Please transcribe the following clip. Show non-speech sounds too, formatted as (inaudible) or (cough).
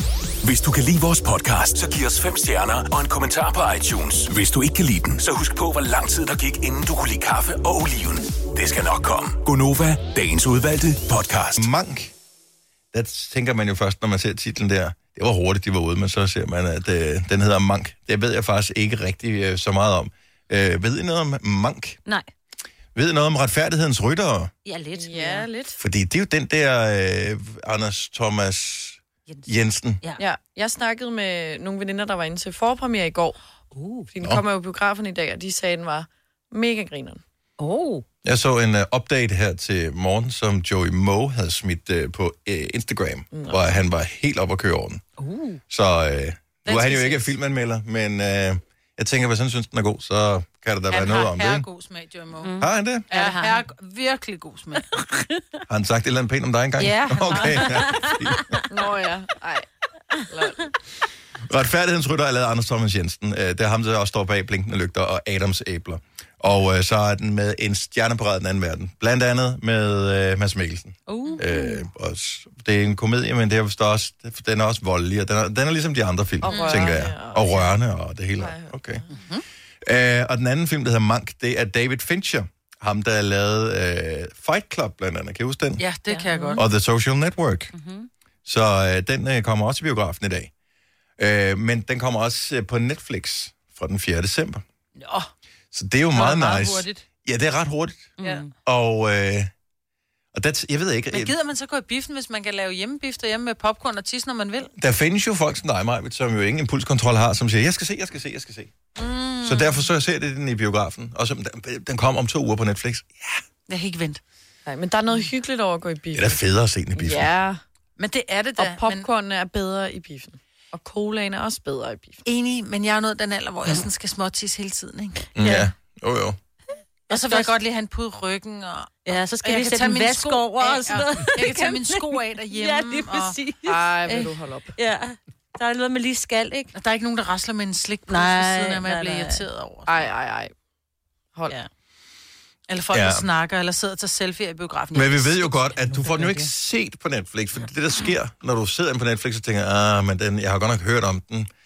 Hvis du kan lide vores podcast, så giv os fem stjerner og en kommentar på iTunes. Hvis du ikke kan lide den, så husk på, hvor lang tid der gik, inden du kunne lide kaffe og oliven. Det skal nok komme. Gonova, dagens udvalgte podcast. Mank. Der tænker man jo først, når man ser titlen der. Det var hurtigt, de var ude, men så ser man, at øh, den hedder Mank. Det ved jeg faktisk ikke rigtig øh, så meget om. Øh, ved I noget om Mank? Nej, Ved I noget om retfærdighedens ryttere? ja, lidt. Ja, lidt. Fordi det er jo den der øh, Anders Thomas Jens. Jensen. Ja. Ja, jeg snakkede med nogle veninder, der var inde til forpremiere i går. Uh. Fordi den kommer jo i biografen i dag, og de sagde, at den var mega grineren. Oh. Jeg så en uh, update her til morgen, som Joey Moe havde smidt uh, på uh, Instagram, Mm, Nå. hvor han var helt op at køre over den. Uh. Så uh, nu er han skal jo ikke ses. filmanmelder, men uh, jeg tænker, hvis han synes, den er god, så kan der da være Han noget har om det. herre ikke? god smag, Jimmo. Mm. Har han det? det Ja, har herre, virkelig god smag. Har han sagt et eller andet pænt om dig engang? Ja, han har. (laughs) okay. Ja. Nå ja, ej. Lol. Retfærdighedens rytter er lavet af Anders Thomas Jensen. Øh, Det er ham, der også står bag Blinkende Lygter og Adams Æbler. Og øh, så er den med en stjerneparade i den anden verden. Blandt andet med øh, Mads Mikkelsen. Uh. Øh, og s- det er en komedie, men det er vist også, den er også voldelig, og den er, den er ligesom de andre film, Og rørende, tænker jeg. og- Mhm. Og rørende og det hele. Okay. Øh, og den anden film, der hedder Mank, det er David Fincher. Ham, der lavede øh, Fight Club, blandt andet. Kan I huske den? Ja, det ja. kan jeg godt. og The Social Network. Mm-hmm. Så øh, den øh, kommer også i biografen i dag. Øh, men den kommer også øh, på Netflix fra den 4. december. Nå, Så det er jo meget, meget nice. hurtigt. Ja, det er ret hurtigt. Ja. Og, øh, og der, jeg ved ikke, Men øh, gider man så gå i biffen, hvis man kan lave hjemmebif derhjemme med popcorn og tis, når man vil? der findes jo folk som dig, Majbet, som jo ingen impulskontrol har, som siger, jeg skal se, jeg skal se, jeg skal se. Mm. Så derfor så ser det den i biografen. Og så, den, den kommer om to uger på Netflix. Jeg kan ikke vente. Nej, men der er noget hyggeligt over at gå i biffen. Det er da federe at se den i biffen. Ja, Men det er det da. og popcornene er bedre i biffen. Og colaen er også bedre i biffen. Mm. Men, enig, men jeg er jo nået den alder, hvor jeg sådan skal småtis hele tiden, ikke? Mm, ja. Jo, jo. Og så vil Altså, jeg godt lige have en pude i ryggen, og, Ja, så og skal jeg vi kan sætte tage en mine vask sko over af, og sådan noget. Jeg kan tage mine sko af derhjemme. Ja, lige præcis. Øh, Ej, vil du holde op. Ja. Der er noget med lige skal, ikke? Og der er ikke nogen, der rasler med en slik på Nej, siden af mig, jeg nej, bliver nej. irriteret over. Ej, ej, ej. Hold. Ja. Eller folk, Ja. ja. der snakker, eller sidder og tager selfie i biografen. Men Jeg vi kan ved se- jo godt, at du får den jo ikke set på Netflix, for det der sker, når du sidder inde på Netflix og tænker, ah, men den, jeg har godt nok hørt om den,